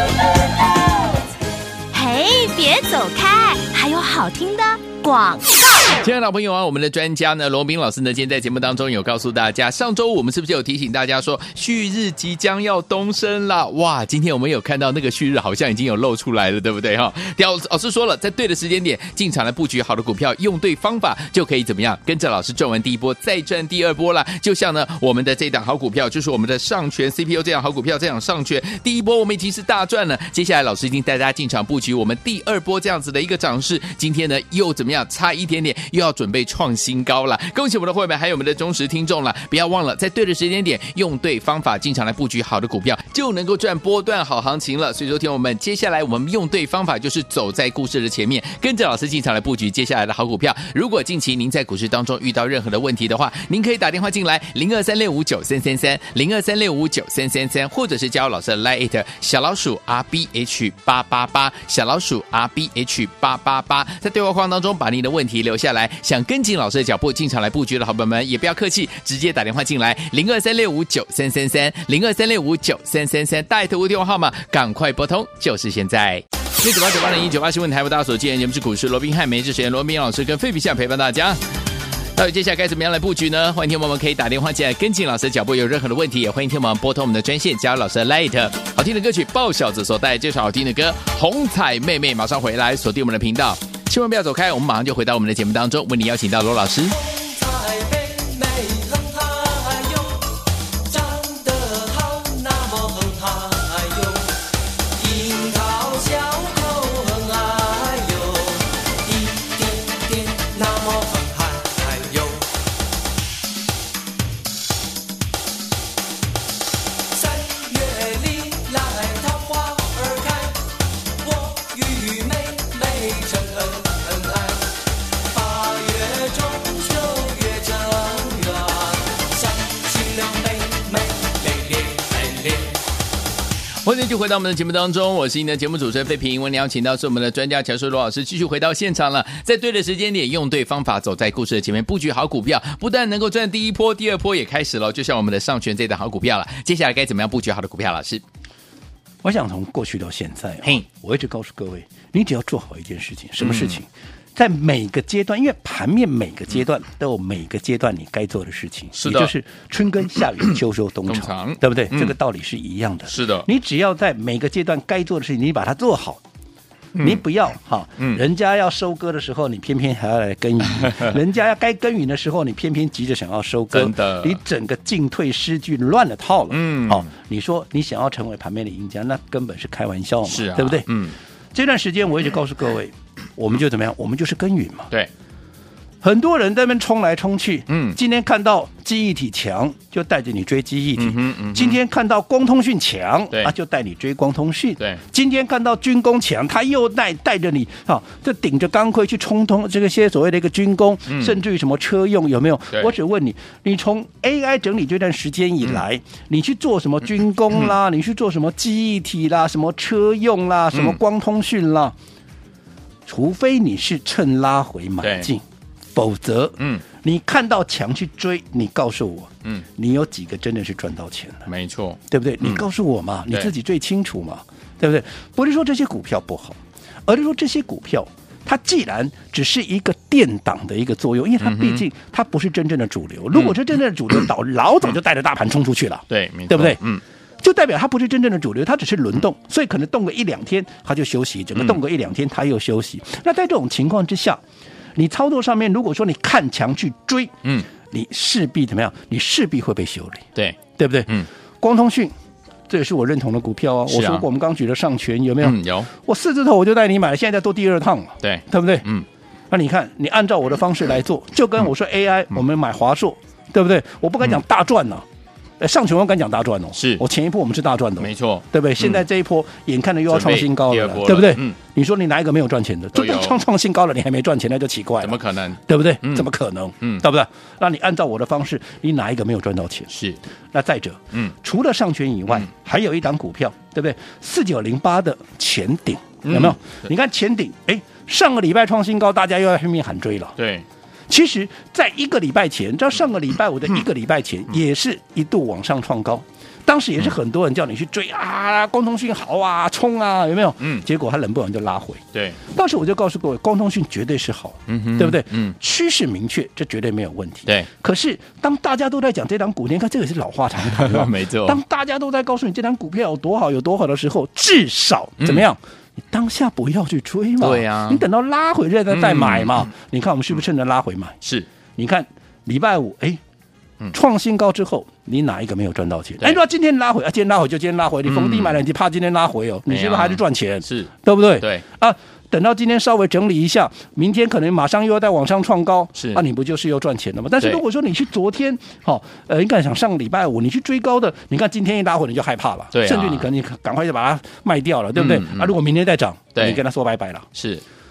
嘿，别走开，还有好听的广。亲爱的老朋友啊，我们的专家呢，罗斌老师呢，今天在节目当中有告诉大家，上周五我们是不是有提醒大家说旭日即将要东升了？哇，今天我们有看到那个旭日好像已经有露出来了，对不对哈？ 老老师说了，在对的时间点进场来布局好的股票，用对方法就可以怎么样？跟着老师赚完第一波，再赚第二波啦。就像呢，我们的这档好股票，就是我们的上权 CPU 这档好股票，这档上权第一波我们已经是大赚了，接下来老师已经带大家进场布局我们第二波这样子的一个涨势，今天呢又怎么样？差一点点又要准备创新高了。恭喜我们的会员，还有我们的忠实听众了，不要忘了在对的时间点用对方法进场来布局好的股票，就能够赚波段好行情了。所以说，听我们接下来我们用对方法就是走在故事的前面，跟着老师进场来布局接下来的好股票。如果近期您在股市当中遇到任何的问题的话，您可以打电话进来零二三六五九三三三零二三六五九三三三，或者是加入老师的 Line it 小老鼠 R B H 八八八小老鼠 R B H 八八八，在对话框当中把您的问题留下来，想跟紧老师的脚步进场来布局的好朋友们也不要客气，直接打电话进来零二三六五九三三三零二三六五九三三三，带头电话号码赶快拨通，就是现在。六九八九八零一九八新闻台为大家所见，节目是股市罗宾汉，每日时间罗宾老师跟费比夏陪伴大家。到底接下来该怎么样来布局呢？欢迎听众朋友们可以打电话进来跟进老师的脚步，有任何的问题也欢迎听众朋友们拨通我们的专线，加入老师的 Light。好听的歌曲，爆小子所带来这首好听的歌《红彩妹妹》，马上回来锁定我们的频道，千万不要走开，我们马上就回到我们的节目当中，为你邀请到罗老师。彩妹妹很嗨哟，长得好那么很嗨哟，樱桃小口很嗨哟，一点点那么很嗨哟。三月里来桃花儿开，我与妹妹真恩爱。八月中秋欢迎继续回到我们的节目当中，我是您的节目主持人费平。我们邀请到是我们的专家乔硕罗老师，继续回到现场了。在对的时间点，用对方法，走在故事的前面，布局好股票，不但能够赚第一波，第二波也开始了。就像我们的上权这档好股票了，接下来该怎么样布局好的股票？老师，我想从过去到现在、啊，嘿我一直告诉各位，你只要做好一件事情，什么事情？嗯在每个阶段，因为盘面每个阶段都有每个阶段你该做的事情，是也的就是春耕、夏耘、秋收、冬冬藏藏，对不对？嗯这个道理是一样的。是的你只要在每个阶段该做的事情，你把它做好，你不要哈，嗯人家要收割的时候，你偏偏还要来耕耘； 人家要该耕耘的时候，你偏偏急着想要收割，真的你整个进退失据，乱了套了。嗯好、你说你想要成为盘面的赢家，那根本是开玩笑嘛，是啊对不对？嗯，这段时间我一直告诉各位，我们就怎么样，我们就是耕耘嘛。对，很多人在那边冲来冲去，嗯今天看到记忆体强，就带着你追记忆体；嗯哼嗯哼今天看到光通讯强，对啊，就带你追光通讯；对今天看到军工强，他又带带着你啊，就顶着钢盔去冲通这个些所谓的一个军工，嗯甚至于什么车用有没有对？我只问你，你从 AI 整理这段时间以嗯来，你去做什么军工啦？你去做什么记忆体啦？什么车用啦？什么嗯光通讯啦？除非你是趁拉回买进，否则，嗯，你看到强去追，你告诉我，嗯，你有几个真的是赚到钱的，没错，对不对？你告诉我嘛，你对自己最清楚嘛，对不对？不是说这些股票不好，而是说这些股票。它既然只是一个垫档的一个作用，因为它嗯毕竟它不是真正的主流。如果是真正的主 流，早老早就带着大盘冲出去了。对，没错，对不对？嗯，就代表它不是真正的主流，它只是轮动，所以可能动个一两天它就休息，整嗯个动个一两天它又休息。那在这种情况之下，你操作上面如果说你看强去追，嗯，你势必怎么样？你势必会被修理，对，对不对？嗯，光通讯。这也是我认同的股票啊！是啊我说过，我们刚举的上权有没有？嗯，有，我四字头我就带你买了，现在在做第二趟了，对，对不对？嗯，那你看，你按照我的方式来做，就跟我说 AI，、我嗯们买华硕，对不对？我不敢讲大赚呢、呃上权我敢讲大赚哦，是我前一波我们是大赚的、哦，没错，嗯对不对？现在这一波眼看着又要创新高准了备第二波了对不对？嗯你说你哪一个没有赚钱的？都就有创创新高了，你还没赚钱，那就奇怪怎么了，可能？对不对？嗯怎么可能？嗯对不对？那你按照我的方式，你哪一个没有赚到钱？是，那再者，嗯，除了上权以外，嗯还有一档股票，对不对？四九零八的前顶嗯有没有？对你看前顶，哎，上个礼拜创新高，大家又要拼命喊追了。对，其实，在一个礼拜前，到上个礼拜五的一个礼拜前，嗯也是一度往上创高。当时也是很多人叫你去追啊，光通讯好啊，冲啊，有没有？嗯结果它冷不冷就拉回。对，当时我就告诉各位，光通讯绝对是好，嗯哼对不对？嗯趋势明确，这绝对没有问题。对。可是当大家都在讲这档股，你看这个也是老话常 谈了，没错当大家都在告诉你这档股票有多好有多好的时候，至少怎么样？你当下不要去追嗯嘛，对呀嗯你等到拉回来再再买嘛。你看我们是不是趁着拉回买？是，你看礼拜五，哎嗯，创新高之后，你哪一个没有赚到钱？对哎，说今天拉回啊，今天拉回就今天拉回，你逢低嗯买了，你怕今天拉回哦，你是不没是啊还是赚钱？是，对不对？对，啊，等到今天稍微整理一下，明天可能马上又要再往上创高，是啊，你不就是又赚钱了吗？但是对如果说你去昨天，好、呃，应该想上个礼拜五你去追高的，你看今天一拉回你就害怕了，对啊甚至你可能你赶快就把它卖掉了，对不对？嗯嗯啊，如果明天再涨，对你跟他说拜拜了。是，